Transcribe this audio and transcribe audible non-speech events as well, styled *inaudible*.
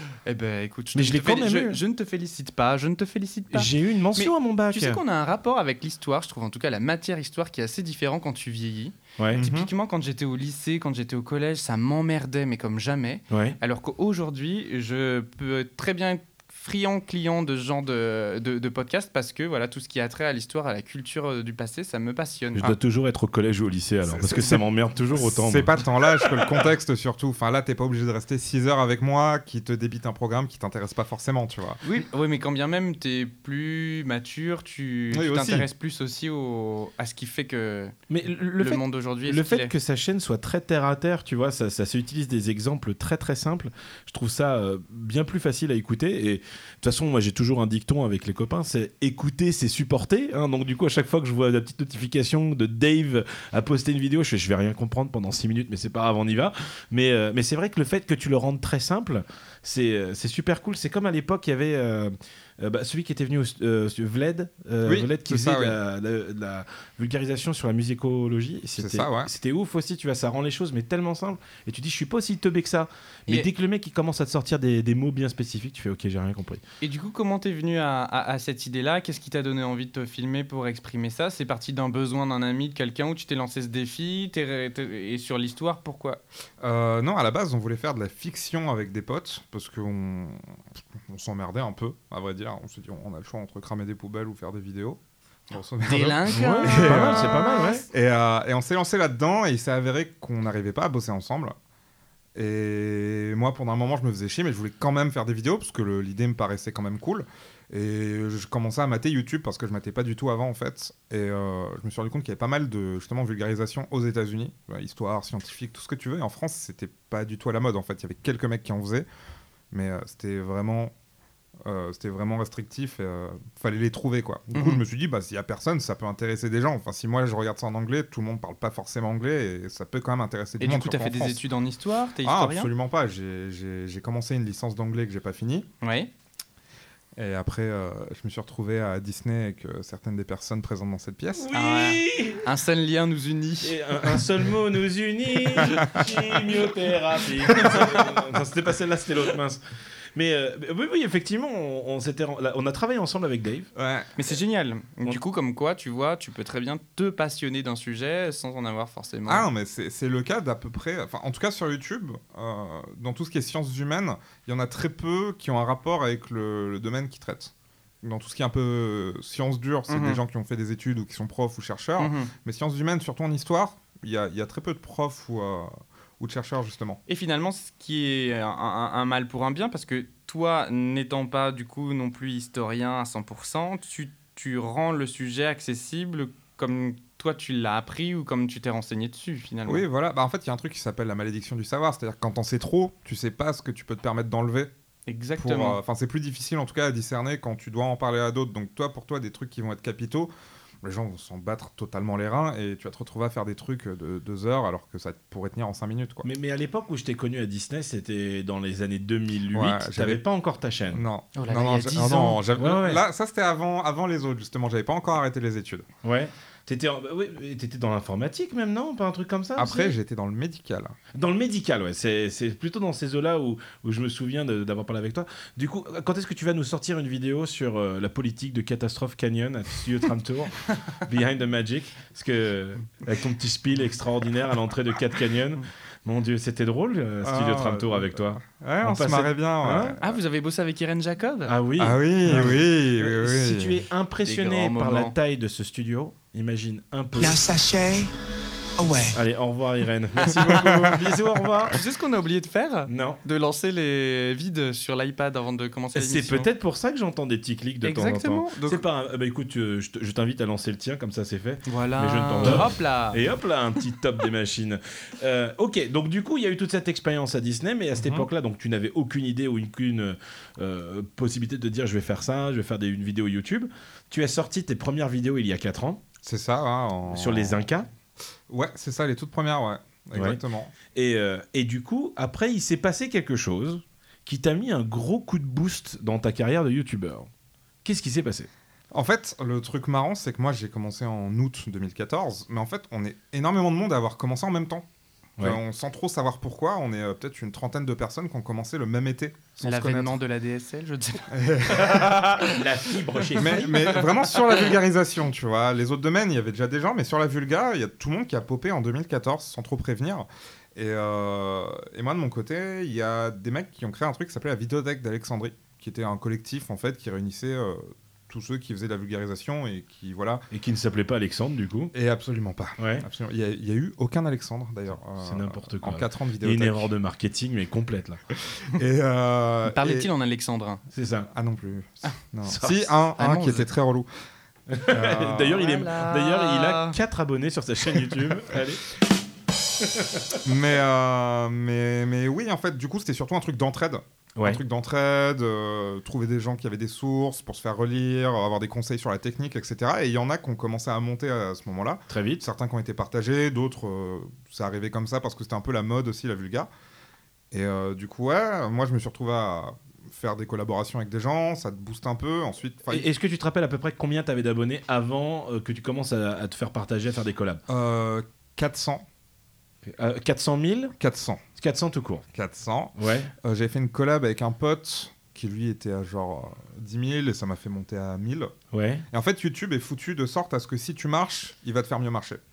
Eh ben écoute, je, Mais te- je te l'ai quand féli- même je- eu. je ne te félicite pas. Je ne te félicite pas. J'ai eu une mention à mon bac. Tu sais qu'on a un rapport avec l'histoire, je trouve en tout cas la matière histoire qui est assez différent quand tu vieillis. Ouais, Mhm. Typiquement quand j'étais au lycée, quand j'étais au collège, ça m'emmerdait mais comme jamais. ouais. Alors qu'aujourd'hui, je peux être très bien être friand client de ce genre de, de, de podcast parce que voilà tout ce qui a trait à l'histoire, à la culture euh, du passé, ça me passionne. Ah. Je dois toujours être au collège ou au lycée alors. C'est- Parce que c'est- ça m'emmerde toujours autant. C'est moi. pas tant l'âge que le contexte surtout. Enfin là, t'es pas obligé de rester 6 heures avec moi qui te débite un programme qui t'intéresse pas forcément, tu vois. Oui, oui, mais quand bien même t'es plus mature, tu Oui, tu aussi. t'intéresses plus aussi au, à ce qui fait que Mais le, le le, fait monde d'aujourd'hui est Le ce qu'il fait est. que sa chaîne soit très terre à terre, tu vois, ça, ça s'utilise des exemples très très simples. Je trouve ça euh, bien plus facile à écouter. Et de toute façon, moi j'ai toujours un dicton avec les copains, c'est écouter, c'est supporter. hein. Donc du coup, à chaque fois que je vois la petite notification de Dave à poster une vidéo, je fais, je vais rien comprendre pendant 6 minutes, mais c'est pas grave, on y va. Mais, euh, mais c'est vrai que le fait que tu le rendes très simple, c'est euh, c'est super cool. C'est comme à l'époque, il y avait euh, euh, bah, celui qui était venu, au, euh, Vled, euh, Oui, Vled qui c'est faisait ça, de la- de- de la vulgarisation sur la musicologie. C'est C'était- ça, ouais. C'était ouf aussi, tu vois, ça rend les choses mais tellement simples. Et tu dis, je suis pas aussi teubé que ça. Mais Et- dès que le mec il commence à te sortir des, des mots bien spécifiques, tu fais, ok, j'ai rien compris. Et du coup, comment t'es venu à, à- à cette idée-là Qu'est-ce qui t'a donné envie de te filmer pour exprimer ça C'est parti d'un besoin d'un ami, de quelqu'un, où tu t'es lancé ce défi t'es- t'es- Et sur l'histoire, pourquoi Euh, non, à la base, on voulait faire de la fiction avec des potes parce qu'on on, s'emmerdait un peu, à vrai dire. On se dit, on a le choix entre cramer des poubelles ou faire des vidéos. Grosso merdo. Délinquant c'est pas mal, c'est pas mal, ouais. Et, euh, et on s'est lancé là-dedans et il s'est avéré qu'on n'arrivait pas à bosser ensemble. Et moi, pendant un moment, je me faisais chier, mais je voulais quand même faire des vidéos parce que le- l'idée me paraissait quand même cool. Et je commençais à mater YouTube parce que je matais pas du tout avant en fait. Et euh, je me suis rendu compte qu'il y avait pas mal de justement vulgarisation aux États-Unis, Ouais, histoire, scientifique, tout ce que tu veux. Et en France, c'était pas du tout à la mode en fait. Il y avait quelques mecs qui en faisaient, mais euh, c'était vraiment, euh, c'était vraiment restrictif. Et, euh, fallait les trouver quoi. Du coup, Mhm. je me suis dit bah s'il y a personne, ça peut intéresser des gens. Enfin, si moi je regarde ça en anglais, tout le monde parle pas forcément anglais et ça peut quand même intéresser Et du du monde. coup, t'as surtout fait en des France. études en histoire T'es Ah, historien absolument pas. J'ai- J'ai j'ai commencé une licence d'anglais que j'ai pas finie. Ouais. Et après, euh, je me suis retrouvé à Disney avec euh, certaines des personnes présentes dans cette pièce. Ah Un seul lien nous unit. Et un, un seul mot nous *laughs* unit, chimiothérapie. non, c'était pas celle-là, c'était l'autre, mince. Mais euh, oui, oui, effectivement, on, on s'était, là, on a travaillé ensemble avec Dave. Ouais. Mais c'est génial. On- Du coup, comme quoi, tu vois, tu peux très bien te passionner d'un sujet sans en avoir forcément. Ah non, mais c'est c'est le cas d'à peu près. Enfin, en tout cas, sur YouTube, euh, dans tout ce qui est sciences humaines, il y en a très peu qui ont un rapport avec le, le domaine qu'ils traitent. Dans tout ce qui est un peu euh, sciences dures, c'est Mhm. des gens qui ont fait des études ou qui sont profs ou chercheurs. Mhm. Mais sciences humaines, surtout en histoire, il y a, il y a très peu de profs ou, euh, ou de chercheurs, justement. Et finalement, ce qui est un, un- un mal pour un bien, parce que toi, n'étant pas du coup non plus historien à 100%, tu, tu rends le sujet accessible comme toi tu l'as appris ou comme tu t'es renseigné dessus finalement. Oui, voilà. Bah, en fait, il y a un truc qui s'appelle la malédiction du savoir. C'est-à-dire que quand t'en sais trop, tu sais pas ce que tu peux te permettre d'enlever. pour, exactement. euh, Enfin, c'est plus difficile en tout cas à discerner quand tu dois en parler à d'autres. Donc toi, pour toi, des trucs qui vont être capitaux, les gens vont s'en battre totalement les reins et tu vas te retrouver à faire des trucs de deux heures alors que ça pourrait tenir en cinq minutes, quoi. Mais, mais à l'époque où je t'ai connu à Disney, c'était dans les années 2008. Ouais, T'avais j'avais- pas encore ta chaîne. Non, Oh là non, là, non, il y a j'ai- 10 non, non, ans. j'avais- Ouais, ouais. là, ça c'était avant, avant les autres justement. J'avais pas encore arrêté les études. Ouais. T'étais, en- bah oui, mais t'étais dans l'informatique même, non Pas un truc comme ça Ah, Après, aussi j'étais dans le médical. Dans le médical, ouais. C'est, c'est plutôt dans ces eaux-là où, où je me souviens de- d'avoir parlé avec toi. Du coup, quand est-ce que tu vas nous sortir une vidéo sur euh, la politique de Catastrophe Canyon à Studio Tram *laughs* Tour, Behind the Magic Parce que, avec ton petit spiel extraordinaire à l'entrée de Cat Canyon, mon Dieu, c'était drôle, euh, Studio Ah, Tram Tour euh, avec toi. Ouais, On on, se passait- marrait bien. ouais. Hein Ah, vous avez bossé avec Irène Jacob Ah oui ah oui, Ah. oui, oui, oui. Si tu es impressionné Des grands par la moments. taille de ce studio, imagine un peu. Now sashay away. Allez, au revoir Irène. Merci beaucoup. *laughs* Bisous, au revoir. Tu sais ce qu'on a oublié de faire Non. De lancer les vides sur l'iPad avant de commencer C'est l'émission. peut-être pour ça que j'entends des petits clics de temps en temps. Exactement. Donc- C'est pas. un- Bah écoute, euh, je te- je t'invite à lancer le tien, comme ça c'est fait. Voilà. Mais je ne t'en veux pas. Hop là Et hop là, un petit top des machines. Euh, ok, donc du coup, il y a eu toute cette expérience à Disney, mais à cette Mhm. époque-là, donc tu n'avais aucune idée ou aucune euh, possibilité de dire je vais faire ça, je vais faire des- une vidéo YouTube. Tu as sorti tes premières vidéos il y a 4 ans C'est ça. hein, en- sur les Incas. Ouais, c'est ça, les toutes premières, ouais. Exactement. Et, euh, et du coup, après, il s'est passé quelque chose qui t'a mis un gros coup de boost dans ta carrière de youtubeur. Qu'est-ce qui s'est passé En fait, le truc marrant, c'est que moi, j'ai commencé en août 2014, mais en fait, on est énormément de monde à avoir commencé en même temps. Ouais. Euh, on sent trop savoir pourquoi, on est euh, peut-être une trentaine de personnes qui ont commencé le même été. Sans se connaître. L'avènement de la DSL, je ne sais pas. La fibre chez Mais, mais vraiment sur la vulgarisation, tu vois. Les autres domaines, il y avait déjà des gens, mais sur la vulga, il y a tout le monde qui a popé en 2014 sans trop prévenir. Et, euh, et moi, de mon côté, il y a des mecs qui ont créé un truc qui s'appelait la Vidéothèque d'Alexandrie, qui était un collectif, en fait, qui réunissait euh, tous ceux qui faisaient de la vulgarisation et qui, voilà. Et qui ne s'appelait pas Alexandre, du coup. Et absolument pas. Ouais. Absolument. Il n'y a, eu aucun Alexandre d'ailleurs. C'est euh, n'importe quoi. En 4 ans de Il y a vidéo. une erreur de marketing, mais complète, là. Et, euh, Parlait-il et- en alexandrin C'est ça. Ah non plus. Non. ça- Si, un, Ah un non, qui je- était très relou. Euh, *laughs* D'ailleurs, il, est... Voilà. D'ailleurs, il a 4 abonnés sur sa chaîne YouTube. *laughs* Allez. mais, euh, mais, mais oui, en fait, du coup, c'était surtout un truc d'entraide. Un Ouais. truc d'entraide, euh, trouver des gens qui avaient des sources pour se faire relire, avoir des conseils sur la technique, etc. Et il y en a qui ont commencé à monter à ce moment-là. Très vite. certains qui ont été partagés, d'autres, euh, ça arrivait comme ça parce que c'était un peu la mode aussi, la vulga. Et euh, du coup, ouais, moi je me suis retrouvé à faire des collaborations avec des gens, ça te booste un peu. Ensuite, enfin, Et- Est-ce que tu te rappelles à peu près combien t'avais d'abonnés avant euh, que tu commences à, à te faire partager, à faire des collabs euh, 400, Euh, 400 000 400, 400 tout court. 400. Ouais. Euh, J'ai fait une collab avec un pote qui lui était à genre euh, 10 000 et ça m'a fait monter à 1000. Ouais. Et en fait, YouTube est foutu de sorte à ce que si tu marches, il va te faire mieux marcher.